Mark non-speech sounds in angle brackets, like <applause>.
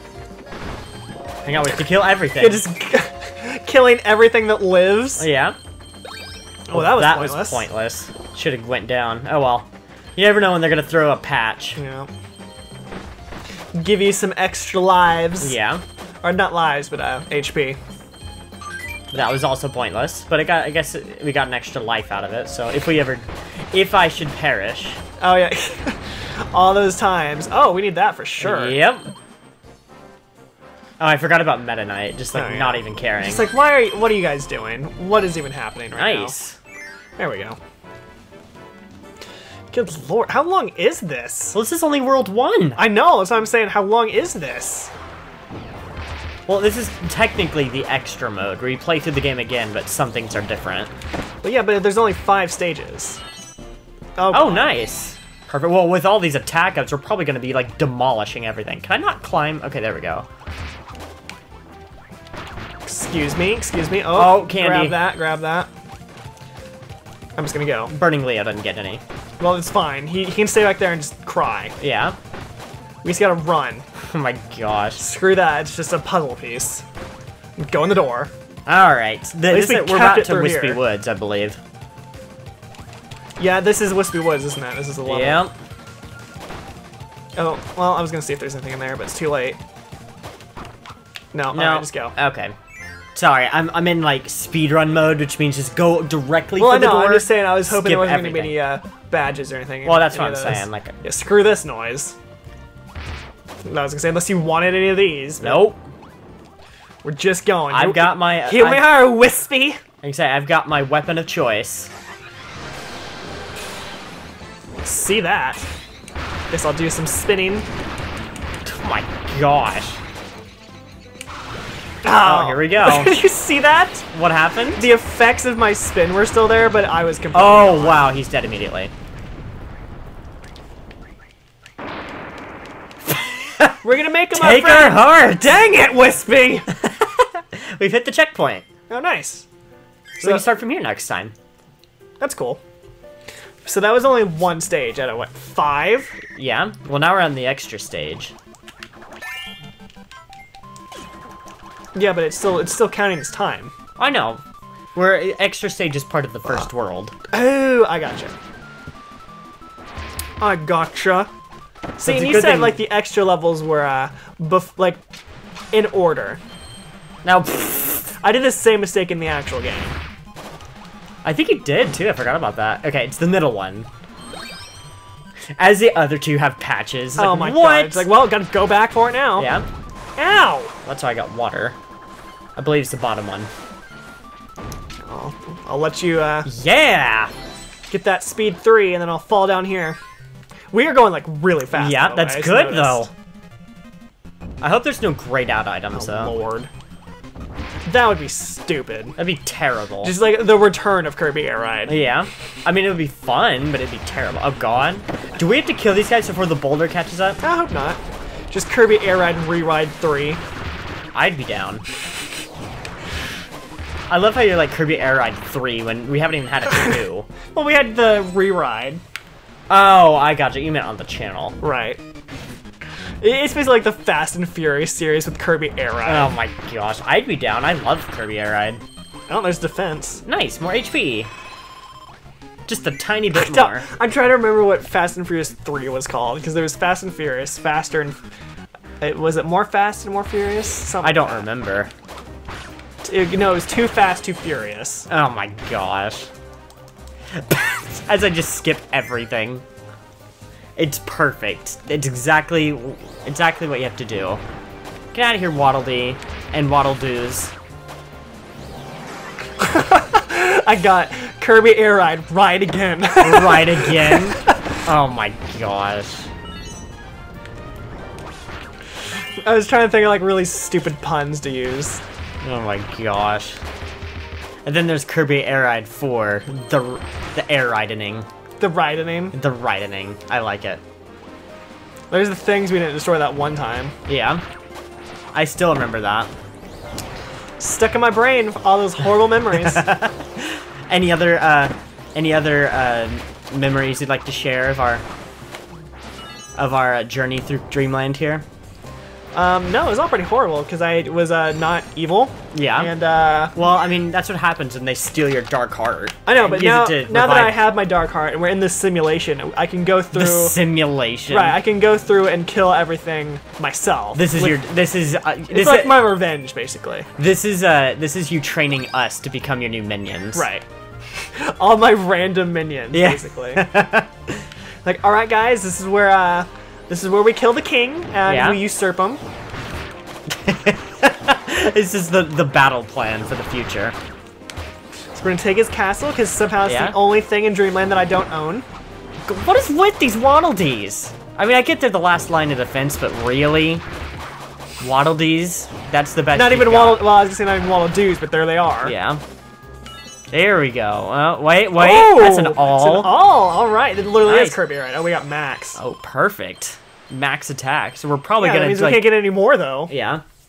Hang on, we have to kill everything. You're just <laughs> killing everything that lives. Yeah. Oh, that was that pointless. was pointless. Should have went down. Oh well. You never know when they're gonna throw a patch. Yeah. Give you some extra lives. Yeah. Or not lives, but uh, HP. That was also pointless, but I got. I guess we got an extra life out of it. So if we ever, if I should perish, Oh yeah. <laughs> All those times. Oh, we need that for sure. Yep. Oh, I forgot about Meta Knight. Just like Oh, yeah. not even caring. It's like, why are you, what are you guys doing? What is even happening right now? nice. There we go. Good lord, how long is this? Well, this is only World One. I know, that's what I'm saying. How long is this? Well, this is technically the extra mode where you play through the game again, but some things are different. Well, yeah, but there's only five stages. Oh, Oh, nice. Perfect. Well, with all these attack ups, we're probably going to be like demolishing everything. Can I not climb? Okay, there we go. excuse me, excuse me. Oh, Oh, candy. Grab that, grab that. I'm just gonna go. Burning Leo doesn't get any. Well, it's fine. He, he can stay back there and just cry. Yeah. We just gotta run. <laughs> Oh my gosh. Screw that, it's just a puzzle piece. Go in the door. All right. This we is- we're about to Wispy here. Woods, I believe. Yeah, this is Wispy Woods, isn't it? This is the level. Yep. Oh, well, I was gonna see if there's anything in there, but it's too late. No, No. alright, just go. Okay. Sorry, I'm, I'm in like speedrun mode, which means just go directly Well, for I the door. I'm just saying I was hoping there wasn't gonna be any uh, badges or anything. Well, that's what I'm saying. Like, Yeah, screw this noise. No, I was gonna say, unless you wanted any of these. nope. We're just going. I've You- got my. Here we I've- are, Wispy! I say, I've got my weapon of choice. See that. Guess I'll do some spinning. Oh my gosh. Oh. oh, here we go. Did <laughs> you see that? What happened? The effects of my spin were still there, but I was completely Oh wow, he's dead immediately. <laughs> We're gonna make him Take our our heart! Dang it, Wispy! <laughs> We've hit the checkpoint. oh, nice. So we can start from here next time. That's cool. So that was only one stage out of what, five? Yeah. Well, now we're on the extra stage. Yeah, but it's still it's still counting as time. I know. We're extra stage is part of the first world. Oh, I gotcha. I gotcha. See, and you said thing- like the extra levels were uh, bef- like in order. Now, pfft, I did the same mistake in the actual game. I think you did too. I forgot about that. Okay, it's the middle one. As the other two have patches. It's oh like, my what? god! It's like, well, gotta go back for it now. yeah, Ow! that's how I got water. I believe it's the bottom one. I'll, I'll let you uh, Yeah. get that speed three, and then I'll fall down here. We are going like really fast. Yeah, the way, that's good though. I hope there's no grayed out items Oh though. lord, that would be stupid. That'd be terrible. Just like the return of Kirby Air Ride. yeah. I mean, it would be fun, but it'd be terrible. Oh god. Do we have to kill these guys before the boulder catches up? I hope not. Just Kirby Air Ride Re-Ride 3. I'd be down. I love how you're like Kirby Air Ride 3 when we haven't even had a <laughs> 2. Well, we had the Re-Ride. oh, I got you. You meant on the channel. Right. It's basically like the Fast and Furious series with Kirby Air Ride. Oh my gosh. I'd be down. I love Kirby Air Ride. Oh, there's defense. Nice, more HP. Just a tiny bit <laughs> more. I'm trying to remember what Fast and Furious 3 was called because there was Fast and Furious, Faster and. It, was it more Fast and More Furious? Something I don't like remember. That. It, no, it was Too Fast, Too Furious. Oh my gosh. <laughs> As I just skip everything. It's perfect. It's exactly exactly what you have to do. Get out of here, Waddle Dee and Waddle Doos. <laughs> I got Kirby Air Ride right again. <laughs> Right again. oh my gosh. I was trying to think of like really stupid puns to use. Oh my gosh. And then there's Kirby Air Ride 4, the the air ridening. The riding. The ridening. I like it. There's the things we didn't destroy that one time. Yeah. I still remember that. Stuck in my brain, all those horrible memories. <laughs> Any other uh any other uh memories you'd like to share of our of our uh, journey through Dreamland here? Um, no, it was all pretty horrible because I was uh, not evil. Yeah. And uh, well, I mean, that's what happens when they steal your dark heart. I know, but now, now that I have my dark heart and we're in this simulation, I can go through. the simulation. right, I can go through and kill everything myself. this is With- your this is uh, It's this like is, my revenge, basically. this is uh this is you training us to become your new minions. Right. <laughs> all my random minions, Yeah. basically. <laughs> like, all right, guys, this is where uh, this is where we kill the king and Yeah. we usurp him. <laughs> this is the the battle plan for the future. So we're gonna take his castle because somehow it's Yeah. the only thing in Dreamland that I don't own. What is with these Waddle Dees? I mean, I get they're the last line of defense, but really, Waddle Dees? That's the best. Not even. Waddle. Well, I was gonna say not even Waddledoos, but there they are. Yeah. There we go. Uh, wait, wait. Oh, that's an all. an all. All right. It literally Nice. is Kirby right. Oh, we got Max. Oh, perfect. Max attack. So we're probably yeah, that gonna means like, we can't get any more though. yeah.